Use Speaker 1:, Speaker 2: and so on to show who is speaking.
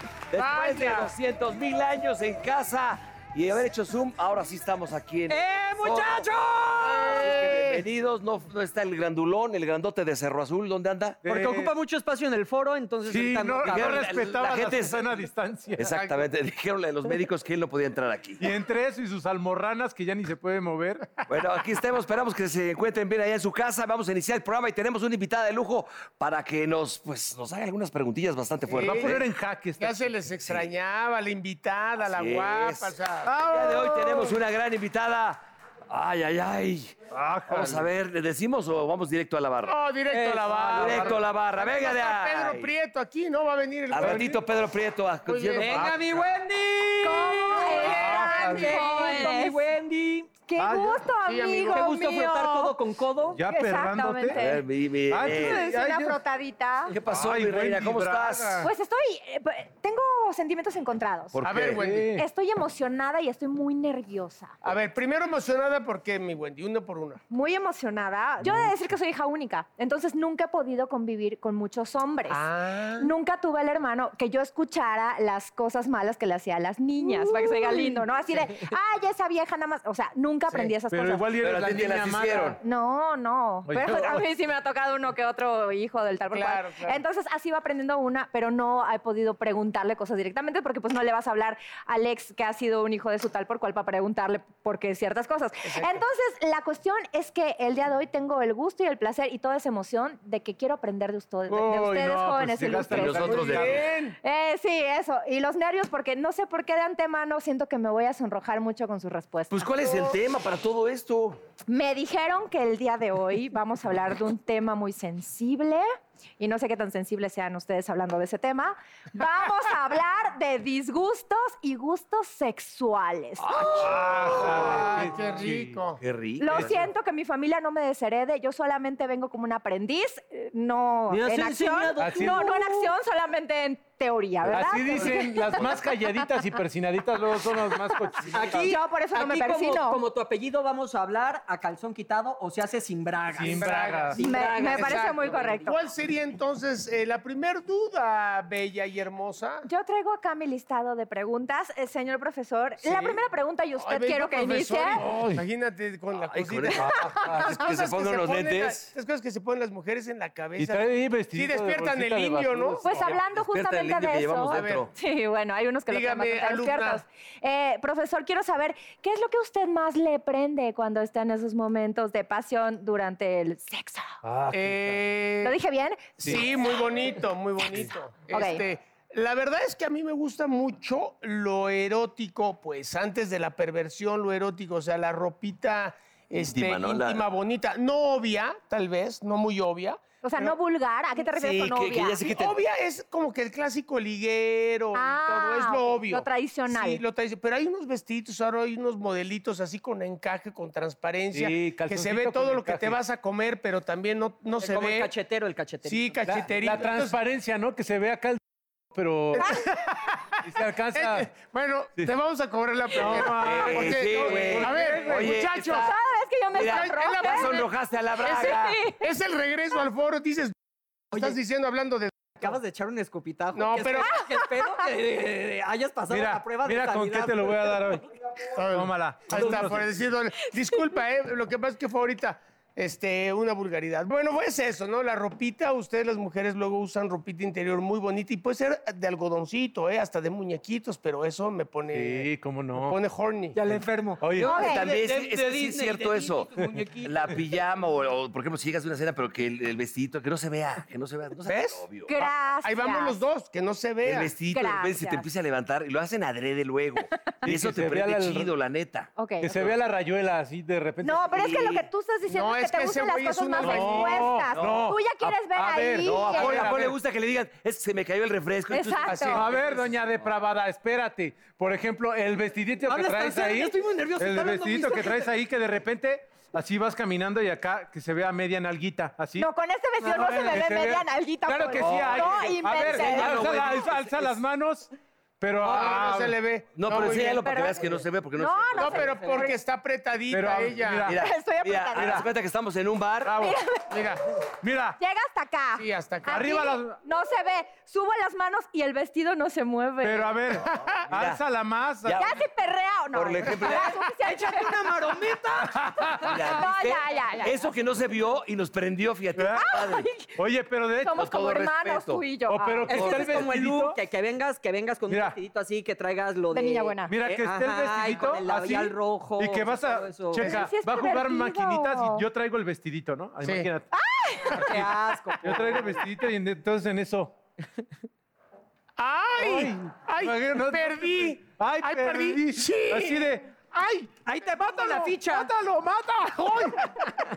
Speaker 1: Después de
Speaker 2: Vaya.
Speaker 1: 200 mil años en casa y de haber hecho Zoom, ahora sí estamos aquí en.
Speaker 2: ¡Eh, muchachos!
Speaker 1: Así es que Bienvenidos, no, no está el grandulón, el grandote de Cerro Azul, ¿dónde anda?
Speaker 3: Porque
Speaker 2: Eh.
Speaker 3: ocupa mucho espacio en el foro, entonces
Speaker 2: Sí,
Speaker 3: ahorita
Speaker 2: no,
Speaker 3: cabe.
Speaker 2: no
Speaker 1: la- la
Speaker 2: respetaba la,
Speaker 1: gente es-
Speaker 2: sana distancia.
Speaker 1: Exactamente, dijeron a los médicos que él no podía entrar aquí.
Speaker 2: Y entre eso y sus almorranas que ya ni se puede mover.
Speaker 1: Bueno, aquí estamos, esperamos que se encuentren bien allá en su casa. Vamos a iniciar el programa y tenemos una invitada de lujo para que nos, pues, nos haga algunas preguntillas bastante fuertes.
Speaker 2: Va a
Speaker 1: ¿eh?
Speaker 2: poner en jaque esta
Speaker 4: Ya se les extrañaba, la invitada, la
Speaker 1: Así
Speaker 4: guapa.
Speaker 1: es.
Speaker 4: o sea, ¡Ah,
Speaker 1: El día de hoy tenemos una gran invitada. Ay, ay, ay. Vamos a ver, ¿le decimos o vamos directo a la barra?
Speaker 4: no, oh, directo a la barra.
Speaker 1: directo a la barra, venga de
Speaker 4: Está
Speaker 1: ahí.
Speaker 4: Pedro Prieto aquí, ¿no? Va a venir el
Speaker 1: Al
Speaker 4: Pedro.
Speaker 1: ratito Pedro Prieto. ah, a-
Speaker 4: Muy bien.
Speaker 3: ¡Venga, mi Wendy!
Speaker 5: eran,
Speaker 3: ¡Qué gusto, mi
Speaker 5: jóvenes!
Speaker 3: Wendy!
Speaker 5: Ah, ¡Qué
Speaker 2: Ah, ya.
Speaker 5: gusto,
Speaker 4: Sí,
Speaker 5: amigo!
Speaker 4: amigo.
Speaker 3: ¡Qué gusto
Speaker 5: mío.
Speaker 3: frotar codo con codo!
Speaker 2: ¿Ya
Speaker 5: Exactamente.
Speaker 1: A
Speaker 2: perrándote?
Speaker 1: ver, mi- mi-
Speaker 2: Ah,
Speaker 1: eh,
Speaker 5: ¿Tú
Speaker 2: Ay,
Speaker 5: eres una
Speaker 2: ay, yo-
Speaker 5: frotadita?
Speaker 1: ¿Qué pasó,
Speaker 2: Ay,
Speaker 1: mi reina?
Speaker 2: Wendy
Speaker 1: ¿Cómo
Speaker 2: Braga.
Speaker 1: estás?
Speaker 5: Pues estoy... eh, p- tengo sentimientos encontrados.
Speaker 1: ¿Por
Speaker 4: A ver,
Speaker 1: qué?
Speaker 5: Pues,
Speaker 4: Wendy.
Speaker 5: Estoy emocionada y estoy muy nerviosa.
Speaker 4: A ver, primero emocionada porque mi Wendy, uno por uno.
Speaker 5: Muy emocionada. Yo he de decir que soy hija única, entonces nunca he podido convivir con muchos hombres.
Speaker 4: Ah.
Speaker 5: Nunca tuve el hermano que yo escuchara las cosas malas que le hacía a las niñas, para que se oiga lindo, ¿no? Así de, ay, esa vieja nada más. O sea, nunca aprendí esas
Speaker 2: Pero
Speaker 5: cosas.
Speaker 2: igual y
Speaker 1: Pero
Speaker 2: eres
Speaker 1: a
Speaker 2: la
Speaker 1: ti te
Speaker 2: niña
Speaker 1: las
Speaker 2: mala.
Speaker 1: hicieron.
Speaker 5: No, no.
Speaker 2: Oye,
Speaker 5: pero
Speaker 2: yo-
Speaker 5: a mí sí me ha tocado uno que otro hijo del tal por cual.
Speaker 4: Claro, claro.
Speaker 5: Entonces así va aprendiendo una, pero no he podido preguntarle cosas directamente porque pues no le vas a hablar al ex que ha sido un hijo de su tal por cual para preguntarle por qué ciertas cosas. Entonces la cuestión es que el día de hoy tengo el gusto y el placer y toda esa emoción de que quiero aprender de ustedes, de- de
Speaker 2: Uy,
Speaker 5: ustedes
Speaker 2: no, pues
Speaker 5: jóvenes
Speaker 2: llegaste
Speaker 5: ilustres.
Speaker 1: los
Speaker 2: tarde.
Speaker 1: Nosotros
Speaker 2: Muy
Speaker 1: de-
Speaker 2: bien.
Speaker 5: Eh, sí, eso. Y los nervios porque no sé por qué de antemano siento que me voy a sonrojar mucho con sus respuestas.
Speaker 1: Pues, ¿cuál es el tema para todo esto?
Speaker 5: Me dijeron que el día de hoy vamos a hablar de un tema muy sensible y no sé qué tan sensibles sean ustedes hablando de ese tema. Vamos a hablar de disgustos y gustos sexuales.
Speaker 2: Ah,
Speaker 4: Ah, qué rico.
Speaker 1: Qué rico.
Speaker 5: Lo siento que mi familia no me desherede, yo solamente vengo como un aprendiz, eh, no
Speaker 3: Me has
Speaker 5: en acción,
Speaker 3: enseñado
Speaker 2: tú.
Speaker 5: no, no en acción, solamente en teoría, ¿verdad?
Speaker 2: Así dicen, las más calladitas y persinaditas luego son las más cochinas.
Speaker 5: Aquí- Yo por eso no me
Speaker 3: aquí como-
Speaker 5: persino.
Speaker 3: Como, tu apellido vamos a hablar a calzón quitado o se hace sin bragas.
Speaker 2: Sin bragas.
Speaker 3: Sin
Speaker 5: Me-
Speaker 3: bragas,
Speaker 5: me parece muy
Speaker 3: exacto.
Speaker 5: correcto.
Speaker 4: ¿Cuál sería entonces eh, la primer duda, bella y hermosa?
Speaker 5: Yo traigo acá mi listado de preguntas, eh, señor profesor. La primera pregunta y usted
Speaker 4: Ay,
Speaker 5: quiero
Speaker 4: bendito
Speaker 5: que inicie.
Speaker 4: profesor, y- Imagínate con la
Speaker 1: Ay, con
Speaker 4: cosita.
Speaker 1: esa-
Speaker 4: Estas
Speaker 1: que se
Speaker 4: cosas
Speaker 1: pongan los
Speaker 4: ponen la-
Speaker 1: lentes.
Speaker 4: Estas cosas que se ponen las mujeres en la
Speaker 2: Y
Speaker 4: cabeza.
Speaker 2: trae ahí
Speaker 4: Sí,
Speaker 2: vestidito de
Speaker 4: despiertan
Speaker 2: bolsita
Speaker 4: el
Speaker 2: de
Speaker 4: indio, ¿no?
Speaker 2: basuras.
Speaker 5: Pues hablando
Speaker 1: Despierta el
Speaker 5: justamente
Speaker 1: niño que
Speaker 5: de
Speaker 1: llevamos
Speaker 5: eso.
Speaker 4: A ver.
Speaker 1: dentro.
Speaker 5: Sí, bueno, hay unos que lo
Speaker 4: Dígame,
Speaker 5: tienen bastante
Speaker 4: alumna.
Speaker 5: despiertos. Eh, profesor, quiero saber, ¿qué es lo que usted más le prende cuando está en esos momentos de pasión durante el sexo?
Speaker 2: Ah,
Speaker 4: Eh,
Speaker 5: ¿Lo dije bien?
Speaker 4: Sí, muy bonito, muy bonito.
Speaker 5: Ok.
Speaker 4: Este, la verdad es que a mí me gusta mucho lo erótico, pues antes de la perversión, lo erótico, o sea, la ropita este,
Speaker 1: Íntima,
Speaker 4: íntima,
Speaker 1: ¿no? La-
Speaker 4: bonita, no obvia, tal vez, no muy obvia.
Speaker 5: O sea, no, vulgar. ¿A qué te refieres
Speaker 1: Sí,
Speaker 5: con
Speaker 1: que, que
Speaker 5: novia?
Speaker 1: ya se quiten.
Speaker 4: Obvia es como que el clásico liguero, y
Speaker 5: Ah,
Speaker 4: todo es lo
Speaker 5: ok,
Speaker 4: obvio.
Speaker 5: lo tradicional.
Speaker 4: Sí, lo tradicional. Pero hay unos vestiditos, ahora hay unos modelitos así con encaje, con transparencia,
Speaker 2: Sí,
Speaker 4: que se
Speaker 2: calzoncito
Speaker 4: ve
Speaker 2: con
Speaker 4: todo lo que
Speaker 2: encaje.
Speaker 4: te vas a comer, pero también no, no se
Speaker 3: Como el
Speaker 4: ve.
Speaker 3: cachetero, el cachetero.
Speaker 4: Sí,
Speaker 2: La-
Speaker 4: cacheterito.
Speaker 2: La,
Speaker 4: Entonces,
Speaker 2: transparencia, ¿no? Que se ve acá el... Pero... y se alcanza...
Speaker 4: Eh, bueno, te vamos a cobrar la primera.
Speaker 2: mames,
Speaker 4: Porque,
Speaker 1: sí,
Speaker 4: no,
Speaker 1: güey.
Speaker 4: a ver,
Speaker 1: Oye,
Speaker 4: muchachos,
Speaker 1: está-
Speaker 5: Cada vez que yo me
Speaker 1: Mira,
Speaker 5: sonrojo,
Speaker 1: ya sonrojaste a la braga.
Speaker 4: es el regreso al foro. Dices, estás diciendo hablando de.
Speaker 3: Acabas de echar un escupitajo.
Speaker 4: No,
Speaker 3: que
Speaker 4: pero-
Speaker 3: espero- que espero que eh, hayas pasado
Speaker 2: Mira,
Speaker 3: la prueba de
Speaker 2: mira con qué
Speaker 3: sanidad.
Speaker 2: te lo voy a dar hoy. Tómala.
Speaker 4: Ahí está, por decir doble. Disculpa, eh, lo que pasa es que fue ahorita este, una vulgaridad. Bueno, pues eso, ¿no? La ropita, ustedes las mujeres luego usan ropita interior muy bonita y puede ser de algodoncito, ¿eh? Hasta de muñequitos, pero eso me pone.
Speaker 2: Sí, cómo
Speaker 4: me
Speaker 2: no.
Speaker 4: pone horny.
Speaker 3: Y al enfermo.
Speaker 2: Oye,
Speaker 1: Yo creo que
Speaker 5: Ok.
Speaker 1: también
Speaker 3: De-
Speaker 1: es,
Speaker 3: de-
Speaker 1: es
Speaker 3: de
Speaker 1: que sí es
Speaker 3: Disney,
Speaker 1: cierto
Speaker 3: de
Speaker 1: eso.
Speaker 3: Disney, tus muñequitos.
Speaker 1: La pijama o, o, por ejemplo, si llegas a una cena, pero que el, el vestidito, que no se vea, que no se vea. No se
Speaker 4: ¿Ves?
Speaker 1: Obvio. Ah,
Speaker 5: Gracias.
Speaker 4: Ahí vamos los dos, que no se
Speaker 1: El
Speaker 4: vea.
Speaker 1: vestidito, de repente, se te
Speaker 5: Gracias.
Speaker 1: empieza a levantar y lo hacen adrede luego.
Speaker 2: Sí,
Speaker 1: Y eso
Speaker 2: que
Speaker 1: te
Speaker 2: se vea
Speaker 1: prende
Speaker 2: la-
Speaker 1: chido, la neta.
Speaker 5: Ok,
Speaker 2: que se
Speaker 5: ok.
Speaker 2: vea la rayuela así de repente.
Speaker 5: No, pero es que lo que tú estás diciendo
Speaker 4: No,
Speaker 5: es que
Speaker 4: es que
Speaker 5: te
Speaker 4: ese
Speaker 5: gustan las
Speaker 4: güey es
Speaker 5: cosas
Speaker 4: una
Speaker 5: más
Speaker 2: no,
Speaker 5: expuestas.
Speaker 2: no.
Speaker 5: Tú ya quieres ver
Speaker 2: a ver,
Speaker 5: ahí.
Speaker 2: no,
Speaker 1: A
Speaker 5: que-
Speaker 1: Paul,
Speaker 2: ver,
Speaker 1: a Paul
Speaker 2: a
Speaker 1: le
Speaker 2: ver.
Speaker 1: gusta que le digan, es que se me cayó el refresco. Entonces,
Speaker 5: Exacto.
Speaker 2: A
Speaker 3: pues,
Speaker 1: pues".
Speaker 2: ver, doña depravada, espérate. Por ejemplo, el vestidito que
Speaker 3: Hablas tan
Speaker 2: traes
Speaker 3: serio,
Speaker 2: ahí.
Speaker 3: estoy muy nervioso,
Speaker 2: El
Speaker 3: está hablando
Speaker 2: vestidito
Speaker 3: muy
Speaker 2: que
Speaker 3: serio.
Speaker 2: traes ahí que de repente así vas caminando y acá que se vea media nalguita, así.
Speaker 5: No, con este vestido no,
Speaker 2: Ah,
Speaker 5: se me
Speaker 2: que
Speaker 5: ve media
Speaker 2: vea-
Speaker 5: nalguita.
Speaker 2: Claro que sí
Speaker 5: Paul.
Speaker 2: hay.
Speaker 5: No
Speaker 2: a ver,
Speaker 5: inventes.
Speaker 2: alza,
Speaker 1: güey, no,
Speaker 2: la- alza-
Speaker 1: es-
Speaker 2: alza las manos. Pero,
Speaker 4: Ah,
Speaker 2: ah,
Speaker 4: no se le ve.
Speaker 1: No, pero
Speaker 4: muy bien.
Speaker 1: enséñalo para que
Speaker 5: Pero-
Speaker 1: veas que no se ve, porque no,
Speaker 5: No,
Speaker 1: se
Speaker 4: No,
Speaker 5: se-
Speaker 4: pero porque está apretadita
Speaker 2: Pero, ah,
Speaker 4: ella.
Speaker 2: mira.
Speaker 1: Mira,
Speaker 5: Estoy
Speaker 1: mira,
Speaker 5: apretada.
Speaker 1: mira, haz cuenta que estamos en un bar.
Speaker 2: bravo. Mira, mira.
Speaker 5: Llega hasta acá.
Speaker 4: Sí, hasta acá.
Speaker 5: Aquí
Speaker 2: Arriba las-
Speaker 5: No se ve. Subo las manos y el vestido no se mueve.
Speaker 2: Pero a ver,
Speaker 1: mira.
Speaker 2: alza la masa.
Speaker 1: Ya.
Speaker 5: Ya si perrea o no.
Speaker 1: Por ejemplo-
Speaker 5: Ya, suficiente.
Speaker 3: una maromita!
Speaker 1: Mira,
Speaker 5: Ah, No,
Speaker 1: ¿viste?
Speaker 5: ya, ya, ya.
Speaker 1: Eso que no se vio y nos prendió, fíjate.
Speaker 2: ¿Ah?
Speaker 1: Padre.
Speaker 2: Oye, pero de hecho.
Speaker 5: Somos
Speaker 1: Con todo
Speaker 5: como hermanos
Speaker 1: respeto.
Speaker 5: tú y yo.
Speaker 2: Oh, pero
Speaker 5: Ah,
Speaker 2: que
Speaker 3: Es
Speaker 2: esté
Speaker 3: que
Speaker 2: el
Speaker 3: es como el
Speaker 2: vestidito.
Speaker 3: look, que, que vengas, que vengas con
Speaker 2: Mira.
Speaker 3: un vestidito así, que traigas lo
Speaker 5: De
Speaker 3: de...
Speaker 5: niña buena.
Speaker 2: Mira, que esté el
Speaker 3: Eh, Ajá, y
Speaker 2: vestidito
Speaker 3: con el labial
Speaker 2: así,
Speaker 3: rojo,
Speaker 2: Y que vas
Speaker 3: todo
Speaker 2: a.
Speaker 3: eso.
Speaker 2: Checa,
Speaker 5: Eso sí es
Speaker 2: va a jugar
Speaker 5: pervertido.
Speaker 2: maquinitas y yo traigo el vestidito, ¿no?
Speaker 4: Sí.
Speaker 2: Imagínate.
Speaker 3: Qué asco.
Speaker 2: Yo traigo el vestidito y en- entonces en eso.
Speaker 4: ¡Ay! ¡Ay!
Speaker 2: Imagínate, no-
Speaker 4: ¡Perdí!
Speaker 2: ¡Ay,
Speaker 4: ¡Ay,
Speaker 2: perdí!
Speaker 4: perdí! ¡Sí!
Speaker 2: Así de. ¡Ay!
Speaker 3: Ahí te pongo la ficha.
Speaker 2: ¡Mátalo, mátalo! ¡Ay!